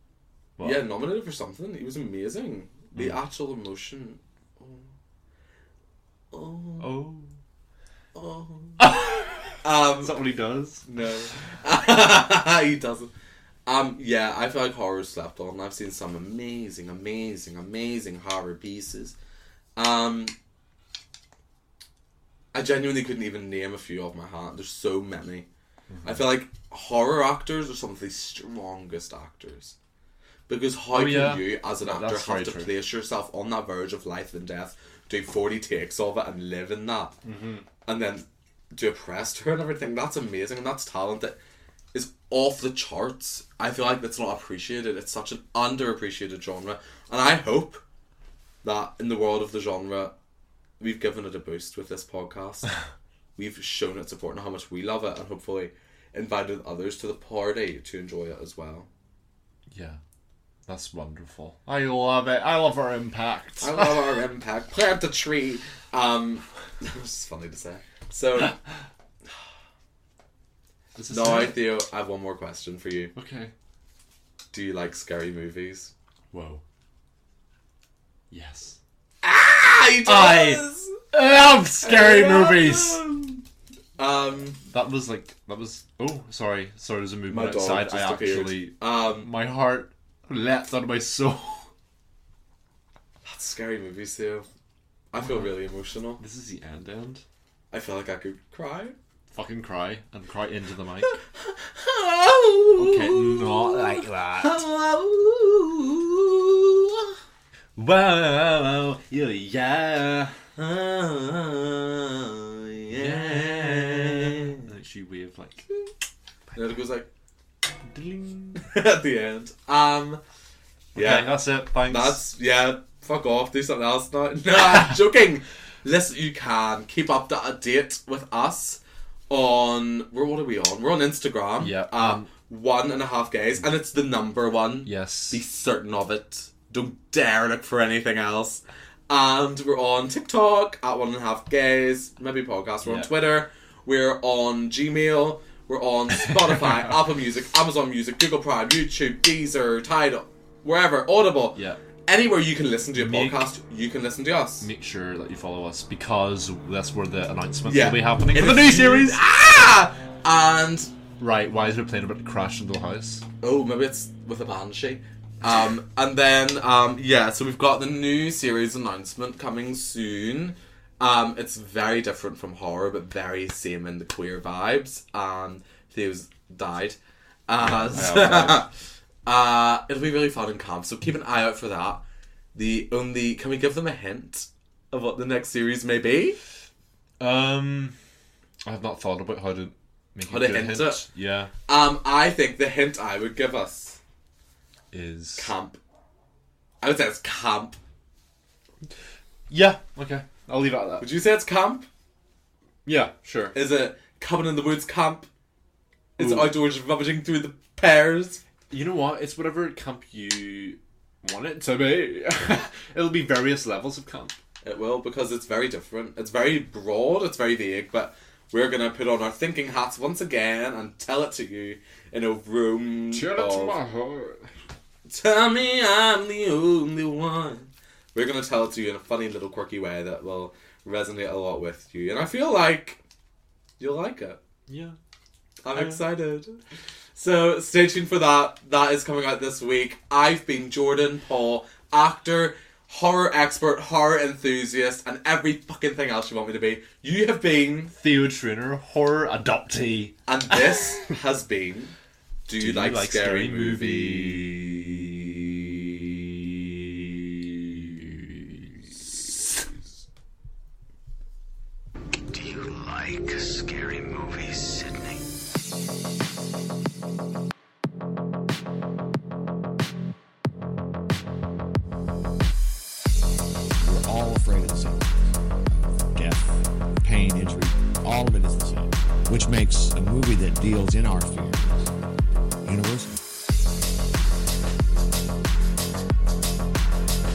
Well, Yeah, nominated for something. He was amazing. The Mm. actual emotion. Oh, Um, is that what he does? No. he doesn't. Um, yeah, I feel like horror slept on. I've seen some amazing, amazing, amazing horror pieces. Um, I genuinely couldn't even name a few off my hand. There's so many. Mm-hmm. I feel like horror actors are some of the strongest actors. Because how Oh, can yeah. you, as an No, actor, that's have very to true. place yourself on that verge of life and death, do 40 takes of it and live in that? Mm-hmm. and then to oppress her and everything. That's amazing, and that's talent that is off the charts. I feel like that's not appreciated. It's such an underappreciated genre, and I hope that in the world of the genre, we've given it a boost with this podcast. we've shown its support and how much we love it, and hopefully invited others to the party to enjoy it as well. Yeah. That's wonderful. I love it. I love our impact. I love our impact. Plant a tree. Um, it's funny to say. So This is now, it. Theo, I have one more question for you. Okay. Do you like scary movies? Whoa. Yes. I I love scary movies. Um, That was like that was. Oh, sorry. Sorry, there's a my movement dog outside. just I appeared. actually, Um, my heart leapt out of my soul. that's scary movies too. I feel really emotional. This is the end. End. I feel like I could cry. Fucking cry and cry into the mic. Okay, Okay, not like that. Whoa, yeah, yeah. Oh, yeah. Like she waved like. And then it goes like ding. at the end. Um, yeah, Okay, that's it. Thanks. That's yeah. Fuck off. Do something else now. No, I'm joking. Listen, you can keep up to date with us on where what are we on? We're on Instagram. Yeah, Um, um, one and a half gays, and it's the number one. yes. Be certain of it. Don't dare look for anything else. And we're on TikTok at one and a half gays. Maybe podcast. We're on Yeah. Twitter. We're on Gmail. We're on Spotify, Apple Music, Amazon Music, Google Prime, YouTube, Deezer, Tidal, wherever, Audible Yeah. anywhere you can listen to a Make- podcast, you can listen to us. Make sure that you follow us because that's where the announcement Yeah. will be happening In for the the new series. ah! And Right. Why is we playing about Crash into the House? oh, maybe it's with a banshee. Um, and then um, yeah, so we've got the new series announcement coming soon. Um, it's very different from horror, but very same in the queer vibes. Um, Theo's died. Uh, died. uh, it'll be really fun and calm. So keep an eye out for that. The only can we give them a hint of what the next series may be? Um, I have not thought about how to make How a to good hint hint. it? Yeah. Um, I think the hint I would give us Is camp. I would say it's camp. yeah. Okay. I'll leave it at that. Would you say it's camp? Yeah. Sure. Is it coming in the woods camp? Is it outdoors rummaging through the pears? You know what? It's whatever camp you want it to be. It'll be various levels of camp. It will because it's very different. It's very broad. It's very vague. But we're gonna put on our thinking hats once again and tell it to you in a room. of- heart. Tell me I'm the only one. We're gonna tell it to you in a funny little quirky way that will resonate a lot with you, and I feel like you'll like it. Yeah. I'm excited. So stay tuned for that. That is coming out this week. I've been Jordan Paul, actor, horror expert, horror enthusiast, and every fucking thing else you want me to be. You have been, Theo Trainer, horror adoptee. and this has been. Do, you, you like, like scary, scary movies? deals in our field. Universal.